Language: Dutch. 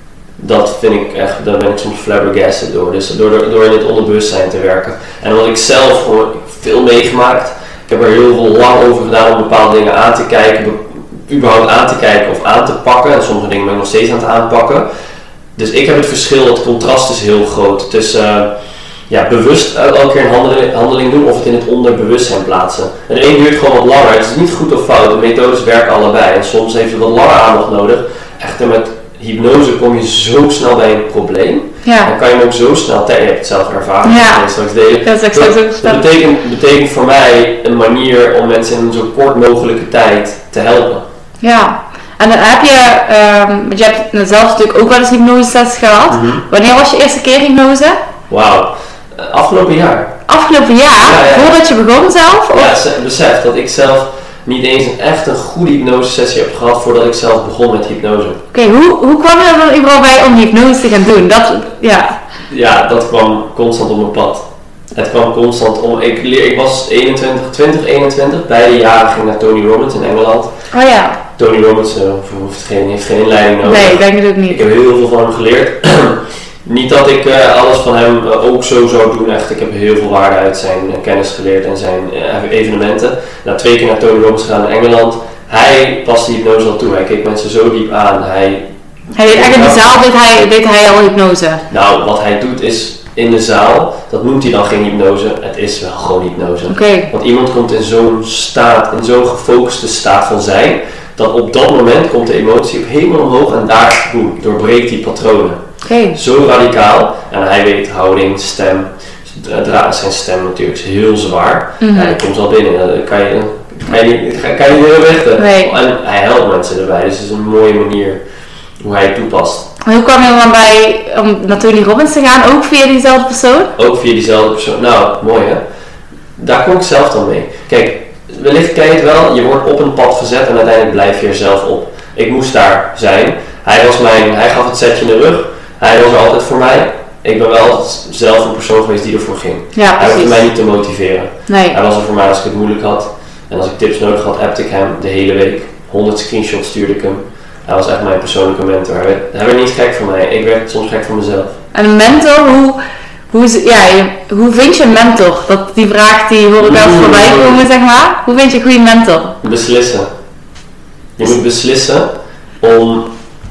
dat vind ik echt, daar ben ik soms flabbergasted door. Dus door, door, in het onderbewustzijn te werken. En omdat ik zelf veel meegemaakt, ik heb er heel veel lang over gedaan om bepaalde dingen aan te kijken, überhaupt aan te kijken of aan te pakken. En sommige dingen ben ik nog steeds aan het aanpakken. Dus ik heb het verschil, het contrast is heel groot tussen eh, ja, bewust elke keer een handeling, handeling doen of het in het onderbewustzijn plaatsen. En de een duurt gewoon wat langer, het is niet goed of fout, de methodes werken allebei. En soms heeft het wat langer aandacht nodig. Echter met hypnose kom je zo snel bij een probleem. Ja, Dan kan je hem ook zo snel, te- je hebt het zelf ervaren, Ja. dat straks delen. dat is exact Dat betekent, betekent voor mij een manier om mensen in zo kort mogelijke tijd te helpen. Ja, en dan heb je, ehm, want je hebt zelf natuurlijk ook wel eens hypnosesessies gehad. Mhm. Wanneer was je eerste keer hypnose? Wauw. Afgelopen jaar. Afgelopen jaar, Ja, ja. voordat je begon zelf? Of? Ja, besef dat ik zelf niet eens een echt een goede hypnosesessie heb gehad voordat ik zelf begon met hypnose. Oké, hoe, hoe kwam je er dan überhaupt bij om hypnose te gaan doen? Dat, ja. Ja, dat kwam constant op mijn pad. Het kwam constant om. Ik, leer, ik was 21, 20, 21. Beide jaren ging naar Tony Robbins in Engeland. Oh ja, Tony Robbins eh, hoeft geen, heeft geen inleiding nodig. nee, ik denk het ook Ik niet. heb heel veel van hem geleerd. niet dat ik eh, alles van hem eh, ook zo zou doen, echt. Ik heb heel veel waarde uit zijn kennis geleerd en zijn evenementen. Na twee keer naar Tony Robbins gegaan in Engeland. Hij paste hypnose al toe. Hij keek mensen zo diep aan. Hij Hij deed echt in de zaal deed hij, deed hij al hypnose. Nou, wat hij doet is in de zaal, dat noemt hij dan geen hypnose, het is wel gewoon hypnose. Want iemand komt in zo'n staat, in zo'n gefocuste staat van zijn, dat op dat moment komt de emotie op helemaal omhoog en daar, boem, doorbreekt die patronen. oké. Zo radicaal. En hij weet houding, stem, zijn stem natuurlijk is heel zwaar. Mhm. Ja, dat komt al binnen, dat kan je, kan je, niet- kan je niet richten. Nee. En hij helpt mensen erbij, dus het is een mooie manier hoe hij het toepast. Maar Hoe kwam je dan bij om naar Tony Robbins te gaan? Ook via diezelfde persoon? Ook via diezelfde persoon. Nou, mooi hè. Daar kom ik zelf dan mee. Kijk, wellicht ken je het wel. Je wordt op een pad gezet en uiteindelijk blijf je er zelf op. Ik moest daar zijn. Hij, was mijn, hij gaf het setje in de rug. Hij was er altijd voor mij. Ik ben wel altijd zelf een persoon geweest die ervoor ging. Ja, Hij hoefde mij niet te motiveren. Nee. Hij was er voor mij als ik het moeilijk had. En als ik tips nodig had, appte ik hem de hele week. 100 screenshots stuurde ik hem. Hij was echt mijn persoonlijke mentor. Hij werd, hij werd niet gek van mij. Ik werd soms gek van mezelf. En een mentor, hoe, hoe, is- ja, je- hoe vind je een mentor? Dat, die vraag die hoor ik wel eens voorbij komen, zeg maar. Hoe vind je een goede mentor? Beslissen. Je moet beslissen om.